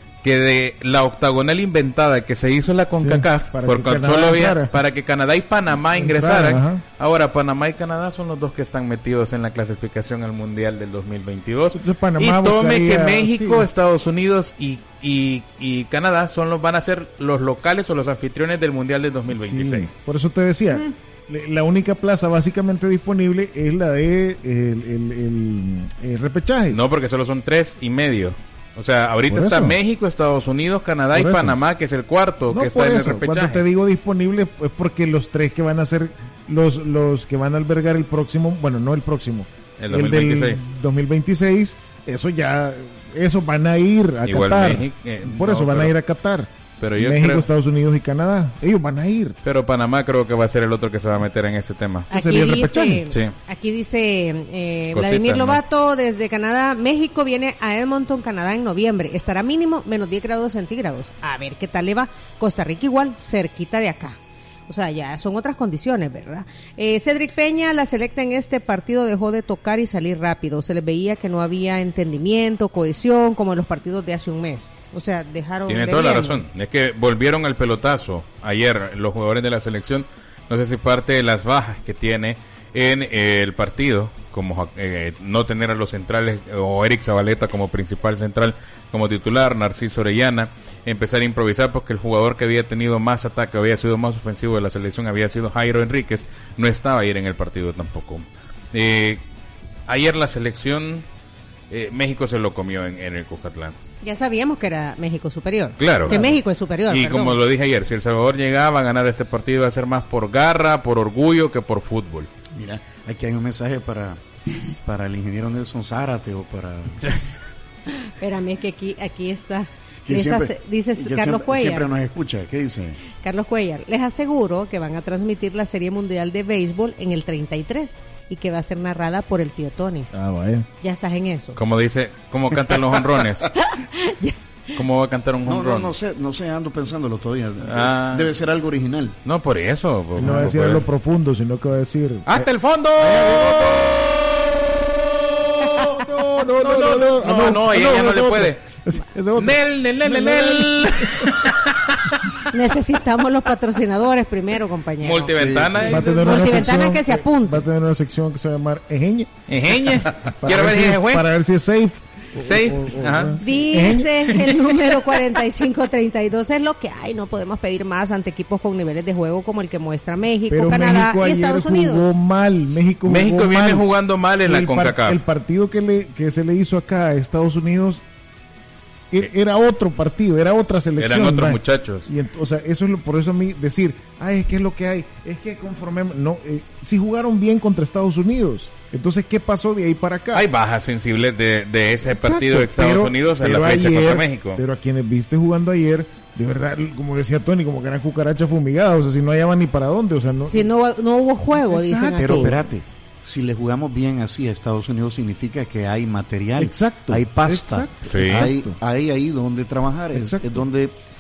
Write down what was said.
que de la octagonal inventada que se hizo en la CONCACAF, para por que con- Canadá solo había- entrara. para que Canadá y Panamá Entraran, ingresaran, ajá. ahora Panamá y Canadá son los dos que están metidos en la clasificación al Mundial del 2022. Entonces, Panamá y tome buscaría- que México, sí. Estados Unidos y, y- y Canadá son los van a ser los locales o los anfitriones del Mundial del 2026. Sí, por eso te decía, le- la única plaza básicamente disponible es la de el, el- el- el repechaje. No, porque solo son tres y medio. O sea, ahorita Por está eso. México, Estados Unidos, Canadá y Por eso. Panamá, que es el cuarto No, que está por en el eso. Cuando te repechaje. digo disponible es porque los tres que van a ser los los que van a albergar el próximo, bueno, no el próximo, El del 2026. 2026, eso ya eso van a ir a Igual Qatar. México, eh, por eso no, van a pero- ir a Qatar. pero yo México, creo- Estados Unidos y Canadá, ellos van a ir. Pero Panamá creo que va a ser el otro que se va a meter en este tema. Aquí Sería el dice, repechaje. Sí. aquí dice eh, Cositas, Vladimir ¿no? Lobato desde Canadá. México viene a Edmonton, Canadá en noviembre. Estará mínimo menos 10 grados centígrados. A ver qué tal le va. Costa Rica igual, cerquita de acá. O sea, ya son otras condiciones, ¿verdad? Eh, Cedric Peña, la selecta en este partido dejó de tocar y salir rápido. Se les veía que no había entendimiento, cohesión, como en los partidos de hace un mes. O sea, dejaron... Tiene toda la debiendo. razón. Es que volvieron al pelotazo ayer los jugadores de la selección. No sé si parte de las bajas que tiene en eh, el partido, como ja- eh, no tener a los centrales eh, o Eric Zabaleta como principal central, como titular, Narciso Orellana, empezar a improvisar porque el jugador que había tenido más ataque, había sido más ofensivo de la selección, había sido Jairo Enríquez, no estaba ayer en el partido tampoco. Eh, ayer la selección, eh, México se lo comió en, en el Cuscatlán. Ya sabíamos que era México superior. Claro. Que Claro. México es superior. Y perdón. como lo dije ayer, si El Salvador llegaba a ganar este partido, iba a ser más por garra, por orgullo que por fútbol. Mira, aquí hay un mensaje para, para el ingeniero Nelson Zárate o para... Pero a mí es que aquí, aquí está. que Les siempre- hace- dice que Carlos siempre- Cuellar. Siempre nos escucha, ¿qué dice? Carlos Cuellar, les aseguro que van a transmitir la Serie Mundial de Béisbol en el 33 y que va a ser narrada por el tío Tonis. Ah, vaya. Ya estás en eso. Como dice, como cantan los honrones. ¿Cómo va a cantar un No, no, honrón? no sé, no sé, ando pensándolo todavía. Ah. Debe ser algo original. No, por eso. por- No va a decir por a lo Eh, eso. profundo, sino que va a decir ¡Hasta el fondo! No, no, no, no, no, Ah, no, no, ah, ella no ese le otro. puede. Ese- ese otro. ¡Nel, nel, nel, nel, nel! Necesitamos los patrocinadores primero, compañero. Multiventana. Va a tener una Multiventanas sección que se apunten. Va a tener una sección que se va a llamar Ejeñe. Ejeñe. Para Quiero ver si si es- se fue. Para ver si es safe. Safe. Ajá. Dice ¿Eh? el número 4532 es lo que hay, no podemos pedir más ante equipos con niveles de juego como el que muestra México, Pero Canadá México y ayer Estados jugó Unidos. mal. México, jugó México viene mal. jugando mal en la El par- CONCACAF. El partido que, le, que se le hizo acá a Estados Unidos e- era otro partido, era otra selección. Eran otros man. muchachos. Y ent- o sea, eso es lo, por eso a mí decir, ay, es que es lo que hay, es que conformemos. No, eh, si jugaron bien contra Estados Unidos, entonces, ¿qué pasó de ahí para acá? Hay bajas sensibles de, de ese partido de Exacto, Estados pero- Unidos a la pero fecha ayer- contra México. Pero a quienes viste jugando ayer, de verdad, como decía Tony, como que eran cucarachas fumigadas, o sea, si no hallaban ni para dónde, o sea, no. Si no, no hubo juego, dicen aquí. Pero espérate, si le jugamos bien así a Estados Unidos significa que hay material, Exacto, hay pasta, exacto, Sí. hay, exacto. hay ahí donde trabajar, es, Exacto. es donde